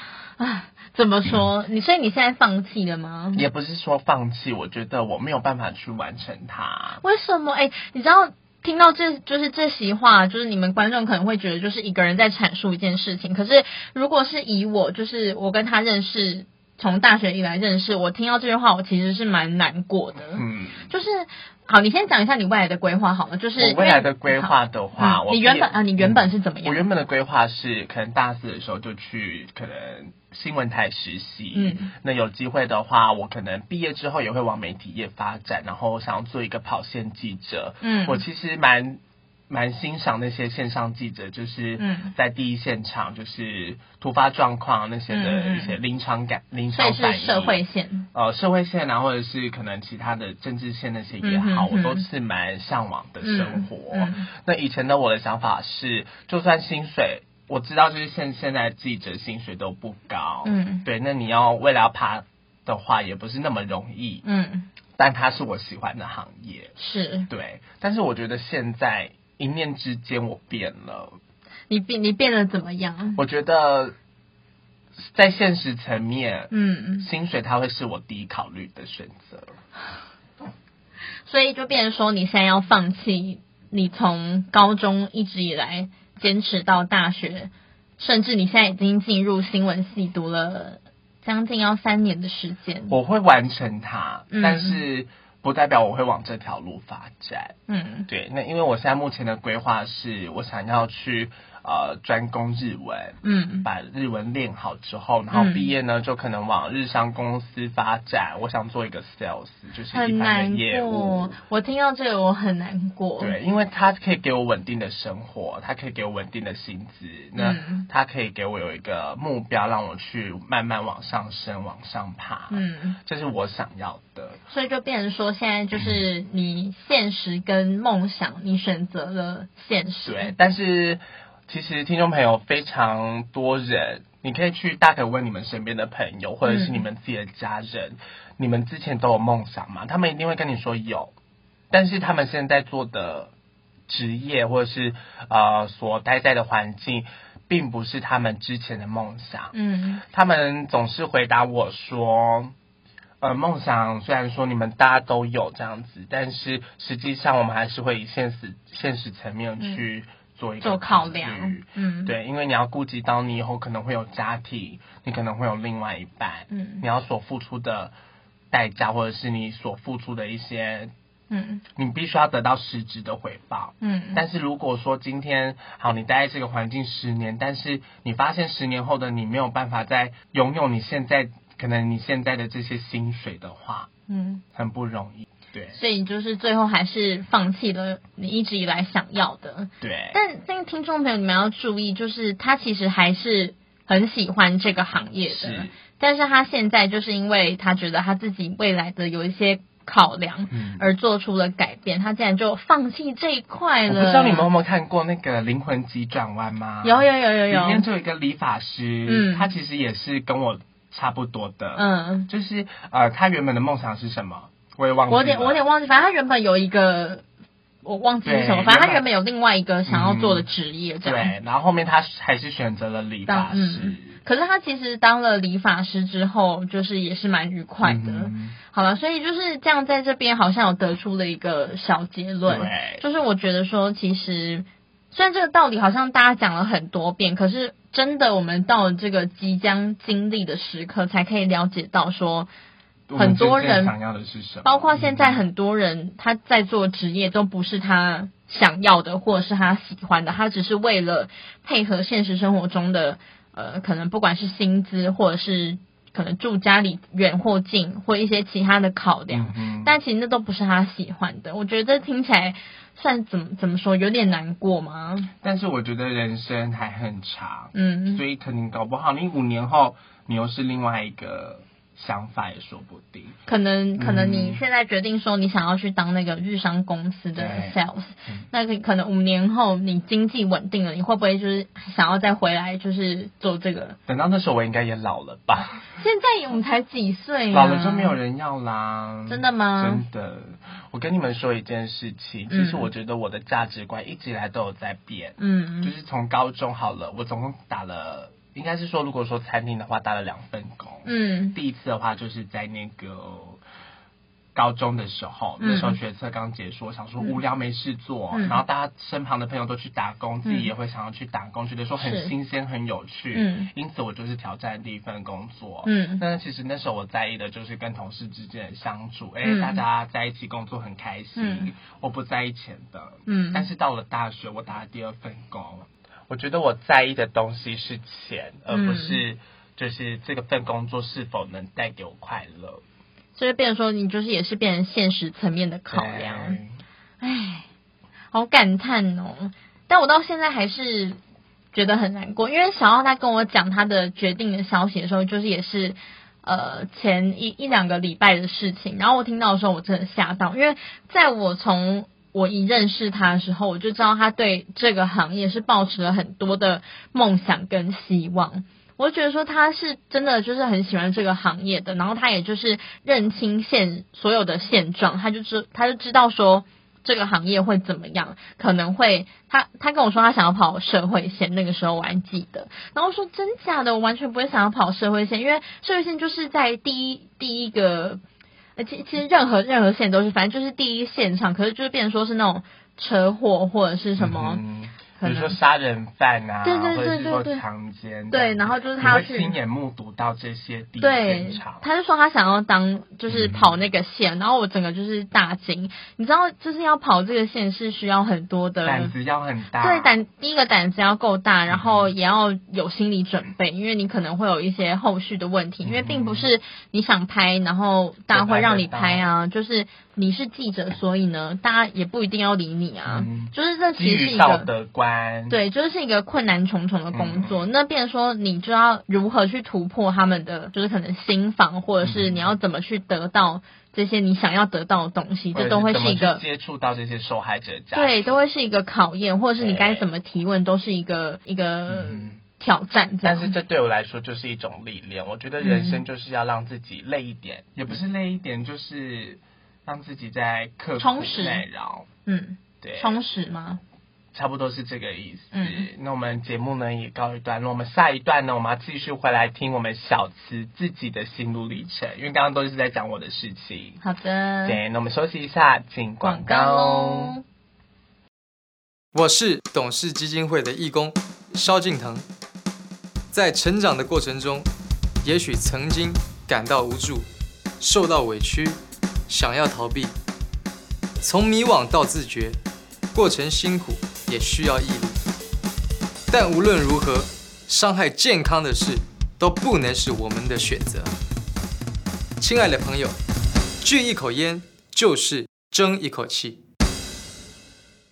啊，怎么说？你所以你现在放弃了吗？也不是说放弃，我觉得我没有办法去完成它。为什么？哎、你知道听到这就是这席话，就是你们观众可能会觉得就是一个人在阐述一件事情。可是如果是以我，就是我跟他认识，从大学以来认识，我听到这句话，我其实是蛮难过的。嗯，就是好，你先讲一下你未来的规划好吗？就是我未来的规划的话，嗯我你原毕业本啊你原本是怎么样我原本的规划是，可能大四的时候就去可能新闻台实习，嗯，那有机会的话，我可能毕业之后也会往媒体业发展，然后想要做一个跑线记者，嗯我其实蛮。蛮欣赏那些线上记者，就是嗯在第一现场，就是突发状况那些的嗯嗯一些临场感、临嗯所以场反是应。社会线，呃社会线啊，或者是可能其他的政治线那些也好，嗯哼哼我都是蛮向往的生活。嗯嗯那以前的我的想法是，就算薪水。我知道，就是现现在记者薪水都不高，嗯对，那你要为了要爬的话，也不是那么容易，嗯，但它是我喜欢的行业，是对。但是我觉得现在一念之间我变了，你变你变得怎么样？我觉得在现实层面，嗯，薪水它会是我第一考虑的选择。所以就变成说，你现在要放弃你从高中一直以来坚持到大学，甚至你现在已经进入新闻系读了将近要三年的时间。我会完成它，嗯但是不代表我会往这条路发展。嗯对，那因为我现在目前的规划是，我想要去呃专攻日文，嗯，把日文练好之后，然后嗯毕业呢就可能往日商公司发展。我想做一个 sales，就是很一般难的业务过。。我听到这个我很难过。对，因为它可以给我稳定的生活，它可以给我稳定的薪资，那嗯它可以给我有一个目标，让我去慢慢往上升、往上爬。，嗯，这是我想要的。所以就变成说，现在就是你现实跟梦想，你选择了现实。对，，但是其实听众朋友非常多人，你可以去大可以问你们身边的朋友，或者是嗯你们自己的家人，你们之前都有梦想吗？他们一定会跟你说有，但是他们现在做的职业或者是呃所待在的环境，并不是他们之前的梦想。嗯他们总是回答我说。呃，梦想虽然说你们大家都有这样子，但是实际上我们还是会以现实现实层面去做一个嗯做考量虑。嗯对，因为你要顾及到你以后可能会有家庭，你可能会有另外一半，嗯你要所付出的代价，或者是你所付出的一些，嗯你必须要得到实质的回报。嗯，但是如果说今天好，你待在这个环境十年，但是你发现十年后的你没有办法再拥有你现在可能你现在的这些薪水的话，嗯，很不容易。对所以就是最后还是放弃了你一直以来想要的。对，但但听众朋友你们要注意，就是他其实还是很喜欢这个行业的是，但是他现在就是因为他觉得他自己未来的有一些考量，嗯而做出了改变，他竟然就放弃这一块我了。不知道你们有没有看过那个《灵魂急转弯》吗？有有有有里面有，就有一个理发师，嗯他其实也是跟我差不多的，，嗯，就是呃，他原本的梦想是什么？我也忘记了，我有点我有点忘记，反正他原本有一个。我忘记是什对么，反正他原本嗯原本有另外一个想要做的职业，这样。对，然后后面他还是选择了理当发师，嗯，可是他其实当了理发师之后，就是也是蛮愉快的。嗯好了，所以就是这样，在这边好像有得出了一个小结论对，就是我觉得说，其实虽然这个道理好像大家讲了很多遍，可是真的我们到了这个即将经历的时刻，才可以了解到说，我们很多人真正想要的是什么？嗯包括现在很多人他在做职业都不是他想要的，或者是他喜欢的，他只是为了配合现实生活中的呃，可能不管是薪资，或者是可能住家里远或近，或一些其他的考量。嗯哼但其实那都不是他喜欢的，我觉得听起来算怎么怎么说，有点难过吗？但是我觉得人生还很长，嗯所以可能搞不好你五年后你又是另外一个想法也说不定。可能可能你嗯现在决定说你想要去当那个日商公司的对嗯 sales，那个可能五年后你经济稳定了，你会不会就是想要再回来就是做这个？等到那时候我应该也老了吧，现在我们才几岁、啊，老了就没有人要啦。真的吗嗯真的，我跟你们说一件事情，其实我觉得我的价值观一直以来都有在变，就嗯是从高中好了，我总共打了，应该是说如果说餐厅的话，打了两份工，嗯第一次的话就是在那个高中的时候，嗯那时候学测刚结束，我想说无聊没事做，嗯然后大家身旁的朋友都去打工，自己也会想要去打工，觉得说是很新鲜很有趣，嗯因此我就是挑战第一份工作。嗯那其实那时候我在意的就是跟同事之间的相处，哎、嗯大家在一起工作很开心，嗯我不在意钱的。嗯，但是到了大学，我打了第二份工，我觉得我在意的东西是钱，而嗯不是就是这个份工作是否能带给我快乐。所以变成说你就是也是变成现实层面的考量。对唉，好感叹哦！但我到现在还是觉得很难过，因为小奥他跟我讲他的决定的消息的时候，就是也是呃前一一两个礼拜的事情。然后我听到的时候，我真的吓到，因为在我从我一认识他的时候，我就知道他对这个行业是抱持了很多的梦想跟希望。我就觉得说他是真的就是很喜欢这个行业的，然后他也就是认清现所有的现状，他就知他就知道说这个行业会怎么样，可能会他他跟我说他想要跑社会线，那个时候我还记得，然后我说真假的，我完全不会想要跑社会线，因为社会线就是在第一第一个，呃，其其实任何任何线都是，反正就是第一现场，可是就是变成说是那种车祸或者是什么。嗯可比如说能杀人犯啊，对对对或对者是对说强奸，对，然后后就是他要会去亲眼目睹到这些第一对现场，，他就说他想要当就是嗯跑那个线，然后我整个就是大惊，你知道就是要跑这个线是需要很多的胆子要很大，嗯对，胆第一个胆子要够大，然后也要有心理准备，因为你可能会有一些后续的问嗯题，因为并不是你想拍，然后大家会让你拍啊，就是你是记者，所以呢，大家也不一定要理你啊，嗯就是这基其实是于一道个。德观，对，就是是一个困难重重的工作。嗯那变成说，你就要如何去突破他们的，就是可能心防，或者是嗯你要怎么去得到这些你想要得到的东西，或者这都会怎是么一个去接触到这些受害者的家属，对，都会是一个考验，或者是你对该怎么提问，都是一个一个嗯。挑战这样。但是这对我来说就是一种历练。我觉得人嗯生就是要让自己累一点，也不是累一点，就是让自己在刻苦充实耐劳。嗯，对，充实吗？差不多是这个意思。嗯那我们节目呢也告一段落，我们下一段呢我们要继续回来听我们小慈自己的心路历程，因为刚刚都是在讲我的事情。好的，对，那我们休息一下，进广告哦。咯。我是董事基金会的义工萧敬腾。在成长的过程中，也许曾经感到无助，受到委屈，想要逃避。从迷惘到自觉，过程辛苦，也需要毅力。但无论如何，伤害健康的事都不能是我们的选择。亲爱的朋友，聚一口烟就是争一口气。